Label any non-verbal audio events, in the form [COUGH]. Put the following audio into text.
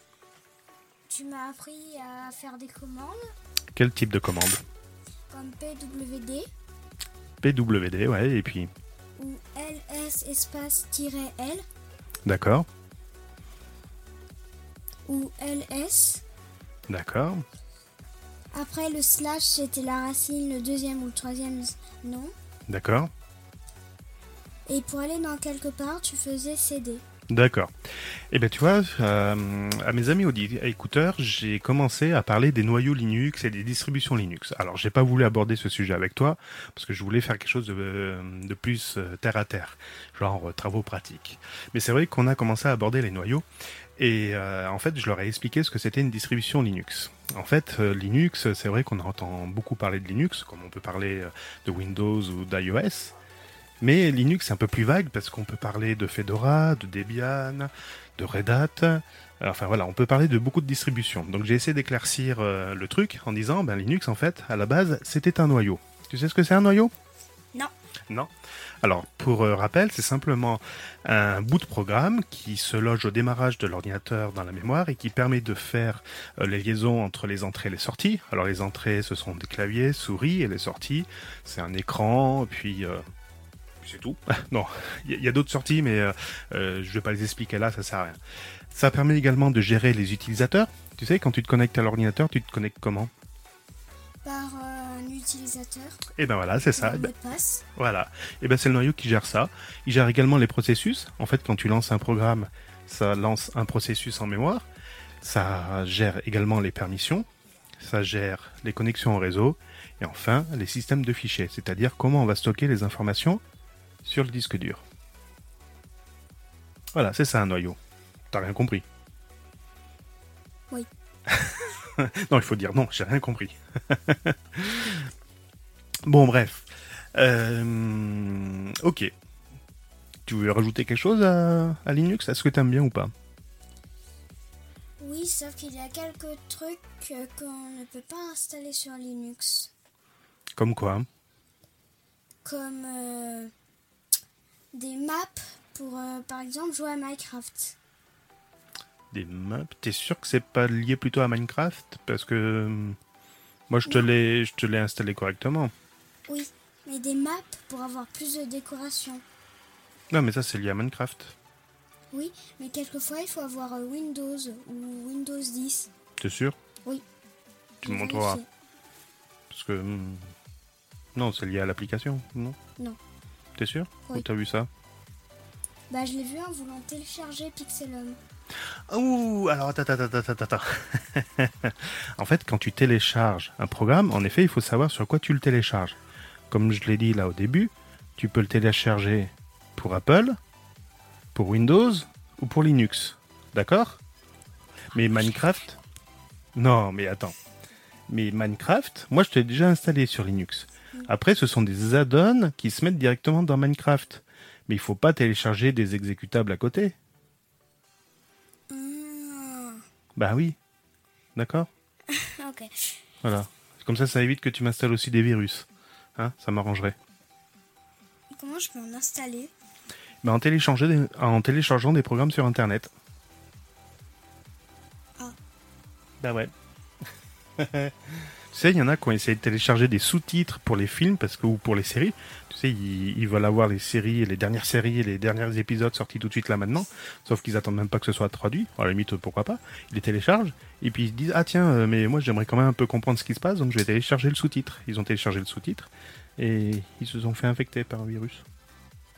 Tu m'as appris à faire des commandes Quel type de commande comme PWD PWD, ouais, et puis. ou LS espace L D'accord, ou LS. d'accord. Après le slash, c'était la racine, le deuxième ou le troisième nom. D'accord. Et pour aller dans quelque part, tu faisais CD. D'accord. Eh bien, tu vois, euh, à mes amis audi- écouteurs, j'ai commencé à parler des noyaux Linux et des distributions Linux. Alors, j'ai pas voulu aborder ce sujet avec toi parce que je voulais faire quelque chose de, de plus euh, terre à terre, genre euh, travaux pratiques. Mais c'est vrai qu'on a commencé à aborder les noyaux et euh, en fait, je leur ai expliqué ce que c'était une distribution Linux. En fait, euh, Linux, c'est vrai qu'on entend beaucoup parler de Linux, comme on peut parler euh, de Windows ou d'iOS. Mais Linux, c'est un peu plus vague parce qu'on peut parler de Fedora, de Debian, de Red Hat. Enfin voilà, on peut parler de beaucoup de distributions. Donc j'ai essayé d'éclaircir euh, le truc en disant, ben Linux en fait, à la base, c'était un noyau. Tu sais ce que c'est un noyau Non. Non. Alors pour euh, rappel, c'est simplement un bout de programme qui se loge au démarrage de l'ordinateur dans la mémoire et qui permet de faire euh, les liaisons entre les entrées et les sorties. Alors les entrées, ce sont des claviers, souris, et les sorties, c'est un écran, puis euh, c'est tout. [LAUGHS] non, il y a- il y a, d'autres sorties, mais euh, euh, je vais pas les expliquer là, ça sert à rien. Ça permet également de gérer les utilisateurs. Tu sais, quand tu te connectes à l'ordinateur, tu te connectes comment Par euh, un utilisateur. Et ben voilà, c'est ça. le Eh ben, mot de passe. voilà. Et ben c'est le noyau qui gère ça. Il gère également les processus. En fait, quand tu lances un programme, ça lance un processus en mémoire. Ça gère également les permissions. Ça gère les connexions au réseau. Et enfin, les systèmes de fichiers, c'est-à-dire comment on va stocker les informations sur le disque dur. Voilà, c'est ça un noyau. T'as rien compris Oui. [LAUGHS] non, il faut dire non, j'ai rien compris. [LAUGHS] bon, bref. Euh, ok. Tu veux rajouter quelque chose à, à Linux Est-ce que t'aimes bien ou pas Oui, sauf qu'il y a quelques trucs euh, qu'on ne peut pas installer sur Linux. Comme quoi hein Comme euh, des maps pour, euh, par exemple, jouer à Minecraft. Des maps T'es sûr que c'est pas lié plutôt à Minecraft Parce que euh, moi, je te l'ai, je te l'ai installé correctement. Oui, mais des maps pour avoir plus de décoration. Non, mais ça, c'est lié à Minecraft. Oui, mais quelquefois, il faut avoir euh, Windows ou Windows 10. T'es sûr tu me montreras. Parce que. hmm, Non, c'est lié à l'application, non Non. T'es sûr Oui. Ou t'as vu ça Bah, je l'ai vu en voulant télécharger Pixelum. Ouh, alors attends, attends, attends, attends, attends. [LAUGHS] en fait, quand tu télécharges un programme, en effet, il faut savoir sur quoi tu le télécharges. Comme je l'ai dit là au début, tu peux le télécharger pour Apple, pour Windows ou pour Linux. D'accord Mais Minecraft Non, mais attends. Mais Minecraft, moi je t'ai déjà installé sur Linux. Après, ce sont des add-ons qui se mettent directement dans Minecraft. Mais il faut pas télécharger des exécutables à côté. Ah, Bah oui. D'accord ok. Voilà. Comme ça, ça évite que tu m'installes aussi des virus. Hein ça m'arrangerait. Comment je peux en installer Mais en, téléchargeant des- en téléchargeant des programmes sur Internet. Ah. Bah [LAUGHS] ouais. tu sais, il y en a qui ont essayé de télécharger des sous-titres pour les films parce que, ou pour les séries. Tu sais, ils, ils veulent avoir les séries, et les dernières séries et les derniers épisodes sortis tout de suite là maintenant. Sauf qu'ils attendent même pas que ce soit traduit. À la limite, pourquoi pas. Ils les téléchargent et puis ils se disent Ah tiens, euh, mais moi j'aimerais quand même un peu comprendre ce qui se passe donc je vais télécharger le sous-titre. Ils ont téléchargé le sous-titre et ils se sont fait infecter par un virus.